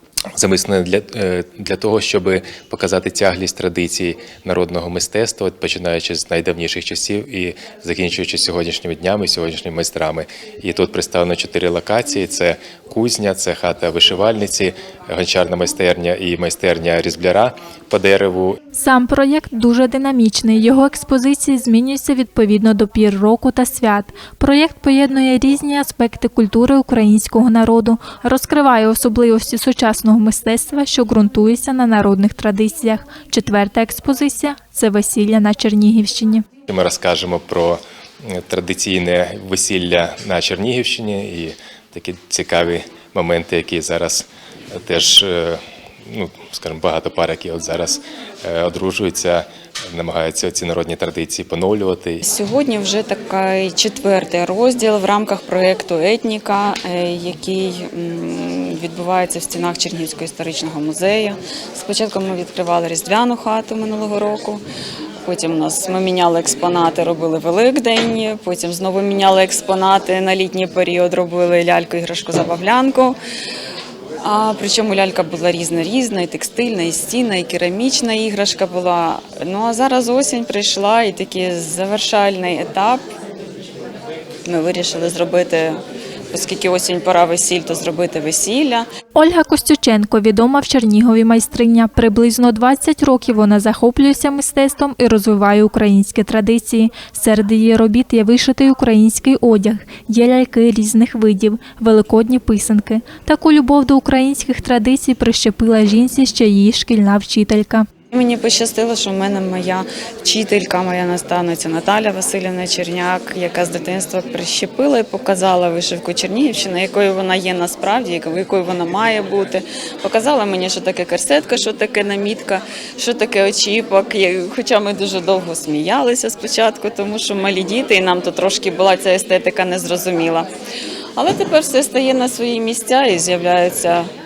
замислений для, е, для того, щоб показати тяглість традицій народного мистецтва, починаючи з найдавніших часів і закінчуючи сьогоднішніми днями, сьогоднішніми майстрами. І тут представлено чотири локації: це кузня, це хата вишивальниці, гончарна майстерня і майстерня різбляра по дереву. Сам проєкт дуже динамічний. Його експозиції змінюються відповідно до пір року та свят. Проєкт поєднує різні аспекти культури українського народу, розкриває особливості сучасного мистецтва, що ґрунтується на народних традиціях. Четверта експозиція це весілля на Чернігівщині. Ми розкажемо про е, традиційне весілля на Чернігівщині і такі цікаві моменти, які зараз е, теж, е, ну скажімо, багато пар, які от зараз е, одружуються, намагаються ці народні традиції поновлювати. Сьогодні вже такий четвертий розділ в рамках проєкту Етніка, е, який відбувається в стінах Чернігівського історичного музею. Спочатку ми відкривали різдвяну хату минулого року. Потім нас ми міняли експонати, робили Великдень. Потім знову міняли експонати на літній період, робили ляльку іграшку забавлянку. А причому лялька була різна різна, і текстильна, і стіна, і керамічна іграшка була. Ну а зараз осінь прийшла і такий завершальний етап. Ми вирішили зробити, оскільки осінь пора весіль, то зробити весілля. Ольга Костюченко відома в Чернігові майстриня. Приблизно 20 років вона захоплюється мистецтвом і розвиває українські традиції. Серед її робіт є вишитий український одяг, є ляльки різних видів, великодні писанки. Таку любов до українських традицій прищепила жінці ще її шкільна вчителька. Мені пощастило, що в мене моя вчителька, моя наставниця Наталя Васильівна Черняк, яка з дитинства прищепила і показала вишивку Чернігівщини, якою вона є насправді, якою вона має бути. Показала мені, що таке керсетка, що таке намітка, що таке очіпок. Хоча ми дуже довго сміялися спочатку, тому що малі діти, і нам то трошки була ця естетика незрозуміла. Але тепер все стає на свої місця і з'являються